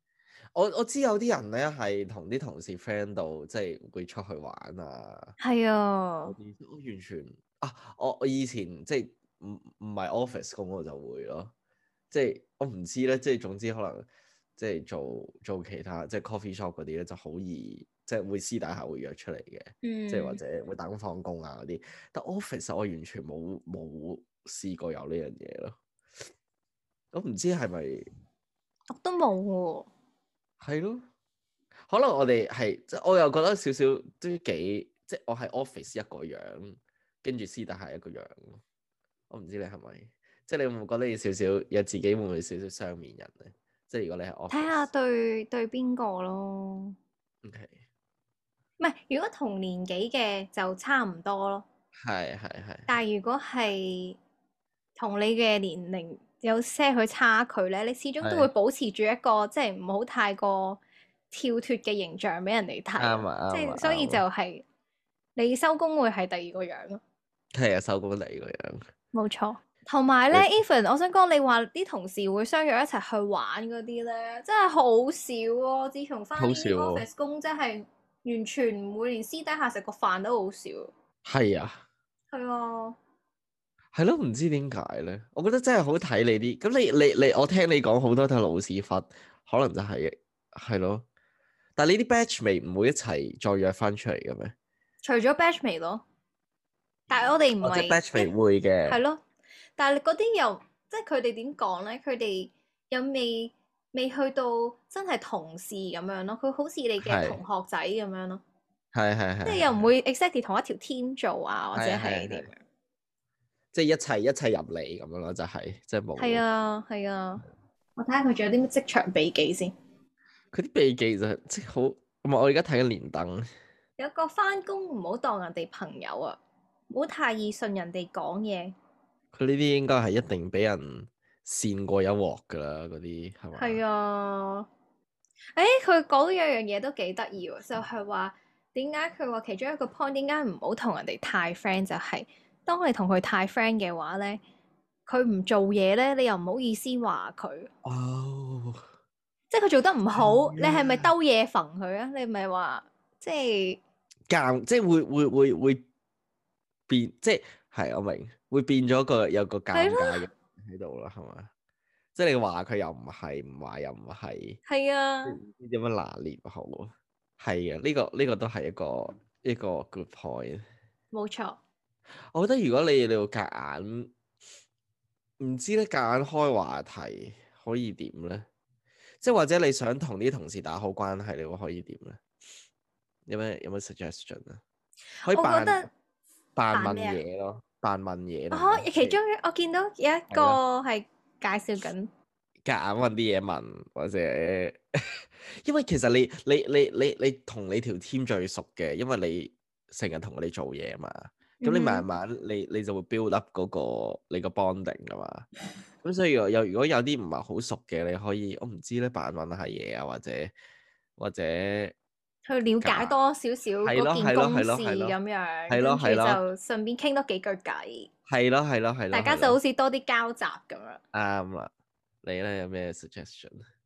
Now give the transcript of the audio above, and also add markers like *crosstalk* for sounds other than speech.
我我知有啲人咧係同啲同事 friend 到，即係會出去玩啊。係啊嗰，啲我完全啊！我我以前即係唔唔係 office 工我就會咯，即係我唔知咧，即係總之可能即係做做其他即係 coffee shop 嗰啲咧就好易即係會私底下會約出嚟嘅，嗯，即係或者會等放工啊嗰啲。但 office 我完全冇冇試過有呢樣嘢咯。咁唔知係咪我都冇喎。係咯？可能我哋係即係我又覺得少少都幾即係我喺 office 一個樣，跟住私底下一個樣咯。我唔知你係咪，即係你會唔會覺得有少少有自己會唔會少少雙面人咧？即係如果你喺睇下 office，嗯對對邊個咯， OK，唔係如果同年紀嘅就差唔多咯，係係係，但係如果係同你嘅年齡有些許差距咧，你始終都係會保持住一個即係唔好太過跳脱嘅形象俾人哋睇啊，啱啊即啱啊係所以啱就啊係、你收工會係第二個樣咯，係啊，手工第二個樣，冇錯。同埋咧你，Even 我想講你話啲同事會相約一齊去玩嗰啲咧，真係好少咯、自從翻好呢少啲喎 office 工，真係完全唔會連私底下食個飯都好少。係啊，係啊，係咯，唔知點解咧？我覺得真係好睇你啲，咁你你你，我聽你講好多都係老屎忽，可能就係係咯。但係你啲 batch 未唔會一齊再約翻出嚟嘅咩？除咗 batchmate 咯，但係我哋唔哦我即係係 batch 未會嘅，係咯，但係嗰啲又即係佢哋點講咧？佢哋又未未去到真係同事咁樣咯，佢好似你嘅係同學仔咁樣咯，係係係，即係又唔會 exactly 同一條 team 做啊，或者係啊係啊係點係即係一齊一齊入嚟咁樣咯，就係即係係冇。啊，係啊，我睇下佢仲有啲咩職場秘技先。佢啲秘技就係即係好，唔係我而家睇緊連登，有個翻工唔好當人哋朋友啊，唔好太易信人哋講嘢。佢呢啲應該係一定俾人扇過一鑊噶啦，嗰啲係嘛？係啊，誒、佢講有樣嘢都幾得意喎，就係話點解佢話其中一個 point 點解唔好同人哋太 friend 就係、當你同佢太 friend 嘅話咧，佢唔做嘢咧，你又唔好意思話佢，哦，即係佢做得唔好，你係咪啊兜嘢揈佢啊？你咪話即係。尷即係會會會會變，即係係我明，會變咗個有個尷係尬嘅喺度啦，係嘛？即係你話佢又唔係，唔話又唔係，係啊即係，唔知點樣拿捏好啊？係啊，呢個呢個都係一個一個 good point。冇錯。我覺得如果你你要夾硬，唔知咧，夾硬開話題可以點咧？即係或者你想同啲同事打好關係，你會可以點咧？有咩有冇 suggestion 啊？可以我覺扮得扮問扮咩啊嘢咯，扮問嘢咯。哦，其中啊即啊我見到有一個係介紹緊，係夾硬揾啲嘢問，或者 *laughs* 因為其實你你你你你同你條 team 最熟嘅，因為你成日同佢哋做嘢嘛。咁你嗯哼慢慢你你就會 build up 嗰、個你個 bonding 噶嘛。咁所以又又如果有啲唔係好熟嘅，你可以我唔知咧扮問下嘢啊，或者或者係去了解㗎多少少係咯嗰係件咯公係事咯係咯咁樣，係跟咯住係咯就順便傾多幾句偈，咯係咯係咯，大家係就咯好似多啲交集咁樣。啱啦。你咧有咩 suggestion？